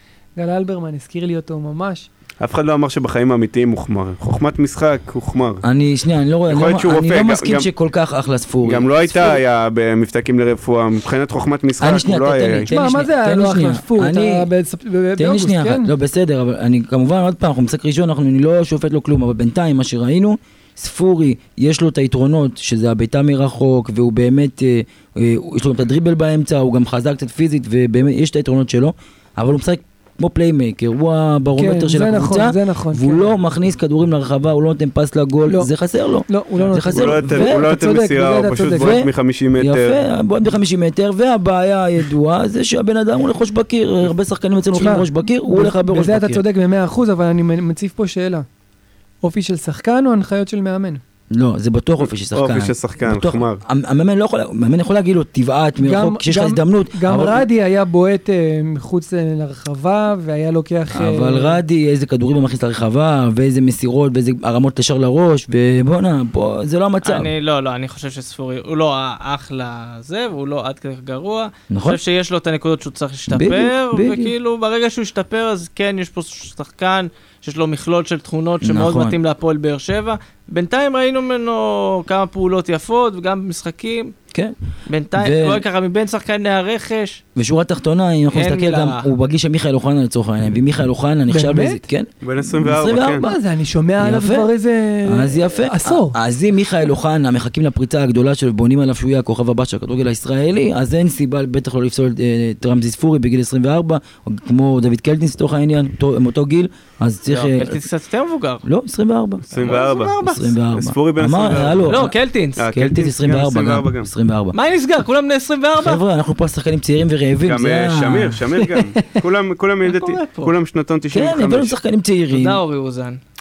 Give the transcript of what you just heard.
גל אלברמן, הזכיר לי אותו ממש. אף אחד לא אמר שבחיים האמיתיים הוא חמר. חוכמת משחק הוא חמר. אני, שנייה, אני לא רואה, אני יכול להיות שהוא לא- אני רופא, לא גם- מסכים גם- שכל כך אחלה ספורי. גם לא הייתה ספורי- היה במבזקים לרפואה, מבחינת חוכמת משחק אני שנייה, הוא לא תן היה... לי. תשמע, מה שנייה, זה היה תן לי לא שנייה. אחלה ספור? אתה אני- בעצ- ב- ב- תן לי באוגוסט, שנייה אחת, כן? לא בסדר, אבל אני כמובן, עוד פעם, אנחנו משחק ראשון, אנחנו אני לא שופט לו כלום, אבל בינתיים מה שראינו, ספורי, יש לו את היתרונות, שזה הבעיטה מרחוק, והוא באמת, אה, אה, הוא- יש לו את הדריבל באמצע, הוא גם חזק קצת פיזית, ובאמת יש את היתרונות שלו, אבל הוא משחק כמו פליימייקר, הוא הברומטר כן, של זה הקבוצה, נכון, זה נכון. והוא כן. לא מכניס כדורים לרחבה, הוא לא נותן פס לגול, לא. זה חסר לו. לא, הוא לא זה נותן. חסר הוא לא ו- יותר- הוא לא אתה יותר צודק, מסירה, בזה הוא אתה פשוט צודק. בועט ו- מ-50 מטר. יפה, בועט ב-50 מטר, והבעיה הידועה זה שהבן אדם הולך ראש בקיר, הרבה שחקנים אצלנו תשמע, הולכים ראש בקיר, הוא הולך הרבה ראש בזה אתה בקיר. צודק במאה אחוז, אבל אני מציב פה שאלה. אופי של שחקן או הנחיות של מאמן? לא, זה בטוח אופי של שחקן. אופי של שחקן, בטוח. חמר. המ- המאמן לא יכול, המאמן יכול להגיד לו, תבעט מרחוק כשיש לך גם- הזדמנות. גם אבל- רדי היה בועט אה, מחוץ אה, לרחבה, והיה לוקח... אה, אבל רדי, איזה כדורים הוא מכניס לרחבה, ואיזה מסירות, ואיזה הרמות ישר לראש, ובואנה, בוא, זה לא המצב. אני לא, לא, אני חושב שספורי, הוא לא אחלה זה, והוא לא עד כדי כך גרוע. נכון? אני חושב שיש לו את הנקודות שהוא צריך להשתפר, בדיוק, בדיוק. וכאילו ברגע שהוא ישתפר אז כן, יש פה שחקן שיש לו מכלול של תכונות שמאוד נכון. מתאים להפועל באר שבע. בינתיים ראינו ממנו כמה פעולות יפות וגם משחקים. כן. בינתיים, ו- רואה ככה מבין שחקני הרכש, ושורה תחתונה, אם אנחנו אין נסתכל מילה גם, רעה. הוא בגיל של מיכאל אוחנה לצורך העניין, ומיכאל אוחנה נחשב באמת? לזה, כן? הוא בן 24, 24, כן. מה זה, אני שומע עליו יפה. כבר איזה... אז יפה. עשור. אז אם מיכאל אוחנה מחכים לפריצה הגדולה שלו, בונים עליו שהוא יהיה הכוכב הבא של הכדורגל הישראלי, אז אין סיבה בטח לא לפסול אה, את רמזי ספורי בגיל 24, או כמו דוד קלטינס לצורך העניין, אותו- הם אותו גיל, אז צריך... לא, אה, לא, קלטינס קצת יותר מבוגר. לא, 24. אה, 24. 24. ספורי בן אמר, 24. הלו, לא, קלטינס. אה, קלטינס 24 24 גם. גם. 24. מה נסגר? כולם בני 24? חבר'ה, אנחנו פה שחקנים צעירים ורעבים, גם זה אה, ה- שמיר, שמיר גם. כולם- כולם ילדי... קורה פה? כולם שנתון כן, הבאנו 95. שחקנים צעירים. תודה אורי אוזן.